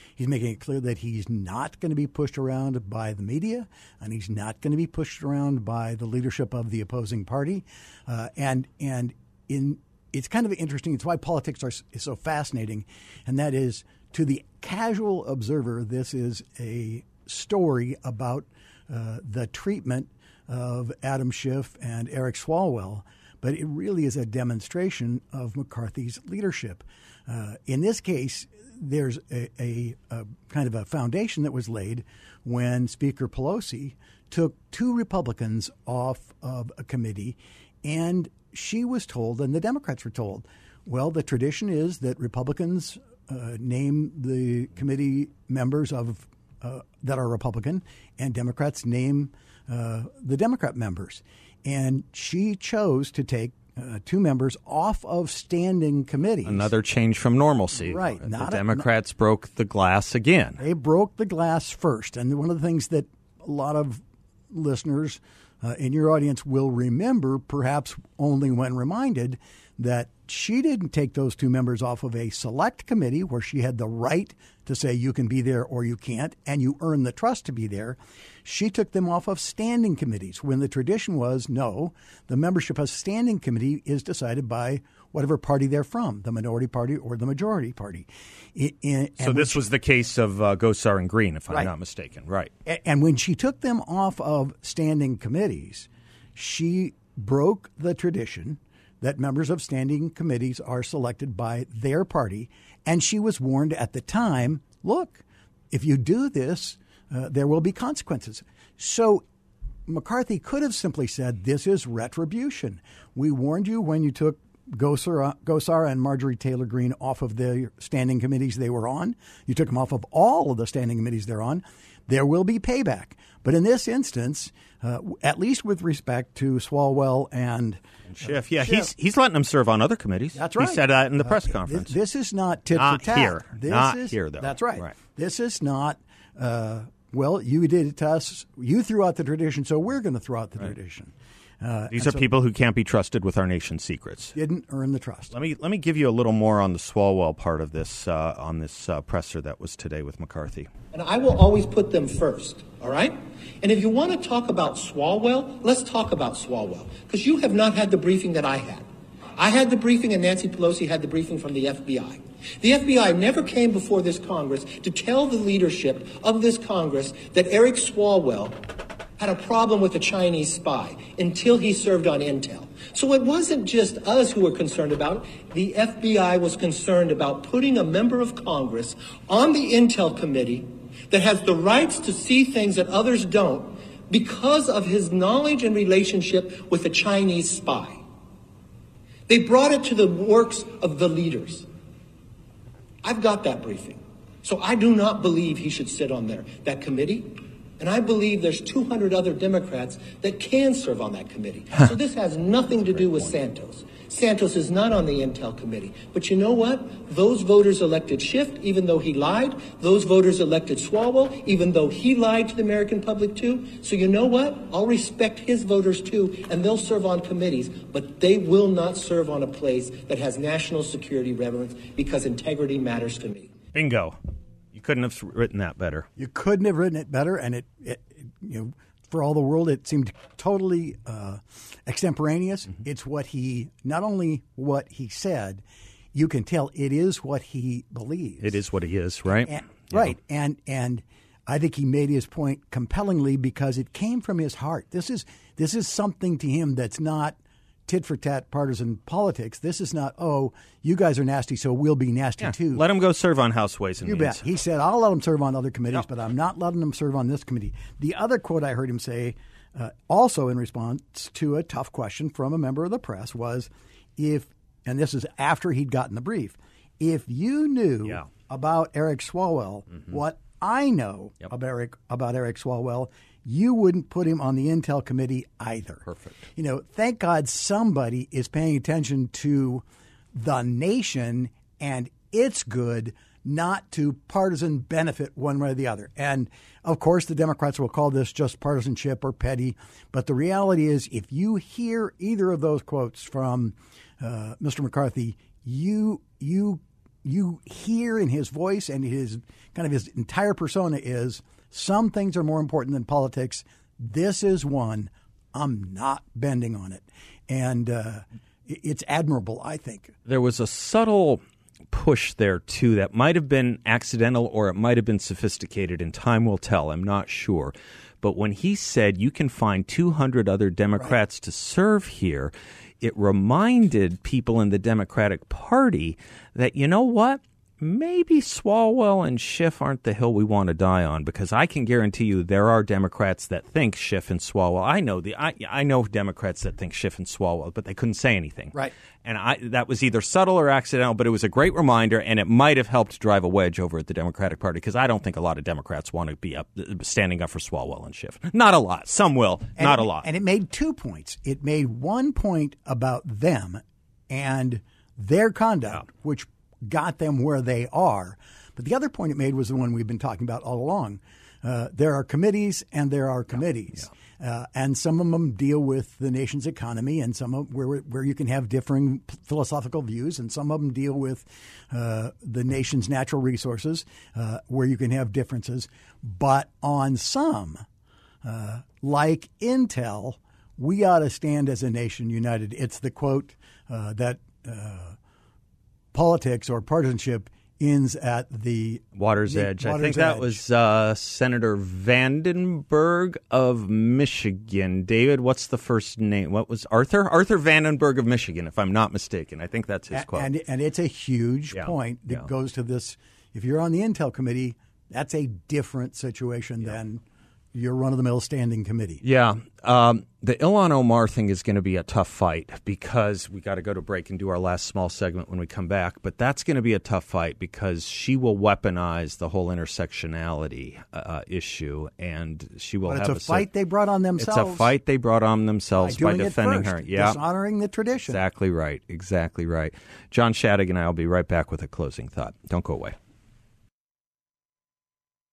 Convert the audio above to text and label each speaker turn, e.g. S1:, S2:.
S1: He's making it clear that he's not going to be pushed around by the media, and he's not going to be pushed around by the leadership of the opposing party. Uh, and and in it's kind of interesting. It's why politics are is so fascinating, and that is to the casual observer, this is a story about uh, the treatment of Adam Schiff and Eric Swalwell, but it really is a demonstration of McCarthy's leadership. Uh, in this case, there's a, a, a, kind of a foundation that was laid when Speaker Pelosi took two Republicans off of a committee, and she was told, and the Democrats were told, well, the tradition is that Republicans uh, name the committee members of that are Republican, and Democrats name uh, the Democrat members. And she chose to take uh, two members off of standing committees.
S2: Another change from normalcy.
S1: Right.
S2: The
S1: Not a-
S2: Democrats broke the glass again.
S1: They broke the glass first. And one of the things that a lot of listeners uh, in your audience will remember, perhaps only when reminded, that she didn't take those two members off of a select committee where she had the right to say you can be there or you can't, and you earn the trust to be there. She took them off of standing committees when the tradition was no, the membership of standing committee is decided by whatever party they're from, the minority party or the majority party.
S2: So
S1: and
S2: this was the case of uh, Gosar and Greene, if I'm
S1: Right.
S2: not mistaken. Right.
S1: A- And when she took them off of standing committees, she broke the tradition that members of standing committees are selected by their party. And she was warned at the time look, if you do this, uh, there will be consequences. So McCarthy could have simply said, This is retribution. We warned you when you took Gosar, and Marjorie Taylor Greene off of the standing committees they were on. You took them off of all of the standing committees they're on. There will be payback. But in this instance, uh, at least with respect to Swalwell and
S2: Schiff, yeah,
S1: Schiff.
S2: he's he's letting them serve on other committees.
S1: That's right.
S2: He said that in the press
S1: Uh,
S2: conference.
S1: This, this is not tit
S2: Not
S1: for tat.
S2: here.
S1: This
S2: Not
S1: is,
S2: here, though.
S1: That's right.
S2: Right.
S1: This is not. Uh, well, you did it to us. You threw out the tradition, so we're going to throw out the tradition. Uh,
S2: These are
S1: so
S2: people who can't be trusted with our nation's secrets.
S1: didn't earn the trust.
S2: Let me let me give you a little more on the Swalwell part of this uh, on this uh, presser that was today with McCarthy.
S3: And I will always put them first, all right? And if you want to talk about Swalwell, let's talk about Swalwell. Because you have not had the briefing that I had. I had the briefing, and Nancy Pelosi had the briefing from the FBI. The FBI never came before this Congress to tell the leadership of this Congress that Eric Swalwell had a problem with a Chinese spy until he served on Intel. So it wasn't just us who were concerned about it. The FBI was concerned about putting a member of Congress on the Intel committee that has the rights to see things that others don't because of his knowledge and relationship with a Chinese spy. They brought it to the works of the leaders. I've got that briefing. So I do not believe he should sit on there, that committee. And I believe there's 200 other Democrats that can serve on that committee. So this has nothing to do with Santos. Santos is not on the Intel committee. But you know what? Those voters elected Schiff, even though he lied. Those voters elected Swalwell, even though he lied to the American public too. So you know what? I'll respect his voters too, and they'll serve on committees, but they will not serve on a place that has national security relevance because integrity matters to me.
S2: Bingo. You couldn't have written that better.
S1: You couldn't have written it better, and it, it you know, for all the world, it seemed totally uh, extemporaneous.
S2: Mm-hmm.
S1: It's what he, not only what he said, you can tell it is what he believes.
S2: It is what he is, right?
S1: And, Right, and and I think he made his point compellingly because it came from his heart. This is this is something to him that's not tit for tat partisan politics. This is not oh you guys are nasty, so we'll be nasty
S2: Yeah.
S1: too.
S2: Let him go serve on House Ways and
S1: You
S2: Means.
S1: bet. He said, I'll let him serve on other committees,
S2: Yep.
S1: but I'm not letting him serve on this committee. The other quote I heard him say, uh, also in response to a tough question from a member of the press, was if, and this is after he'd gotten the brief, if you knew
S2: Yeah.
S1: about Eric Swalwell what I know
S2: Yep.
S1: about Eric, about Eric Swalwell, you wouldn't put him on the Intel committee either.
S2: Perfect.
S1: You know, thank God somebody is paying attention to the nation and its good, not to partisan benefit one way or the other. And of course, the Democrats will call this just partisanship or petty. But the reality is, if you hear either of those quotes from uh, Mr. McCarthy, you you you hear in his voice and his kind of his entire persona is some things are more important than politics. This is one. I'm not bending on it, and uh, it's admirable. I think.
S2: there was a subtle push there too that might have been accidental or it might have been sophisticated and time will tell i'm not sure but when he said you can find 200 other democrats to serve here it reminded people in the democratic party that you know what maybe Swalwell and Schiff aren't the hill we want to die on because I can guarantee you there are Democrats that think Schiff and Swalwell. I know the I, I know Democrats that think Schiff and Swalwell, but they couldn't say anything.
S1: Right.
S2: And I that was either subtle or accidental, but it was a great reminder, and it might have helped drive a wedge over at the Democratic Party because I don't think a lot of Democrats want to be up standing up for Swalwell and Schiff. Not a lot. Some will.
S1: And
S2: not
S1: it-
S2: a lot.
S1: And it made two points. It made one point about them and their conduct, which got them where they are. But the other point it made was the one we've been talking about all along. Uh, there are committees and there are committees. Uh, and some of them deal with the nation's economy, and some of where where you can have differing philosophical views, and some of them deal with uh, the nation's natural resources, uh, where you can have differences. But on some, uh, like Intel, we ought to stand as a nation united. It's the quote uh, that uh, politics or partisanship ends at the
S2: Water's
S1: the
S2: Edge. I
S1: water's
S2: think that was uh, Senator Vandenberg of Michigan. David, what's the first name? What was Arthur? Arthur Vandenberg of Michigan, if I'm not mistaken. I think that's his
S1: A-
S2: quote.
S1: And, and it's a huge
S2: Yeah,
S1: point that
S2: yeah.
S1: goes to this. If you're on the Intel committee, that's a different situation than your run of the mill standing committee.
S2: Yeah. Um, the Ilhan Omar thing is going to be a tough fight because we got to go to break and do our last small segment when we come back. But that's going to be a tough fight because she will weaponize the whole intersectionality uh, issue and she will
S1: But
S2: have
S1: it's a fight they brought on themselves.
S2: It's a fight they brought on themselves by,
S1: it
S2: defending
S1: first,
S2: her. Yeah.
S1: dishonoring the tradition.
S2: Exactly right. Exactly right. John Shadegg and I will be right back with a closing thought. Don't go away.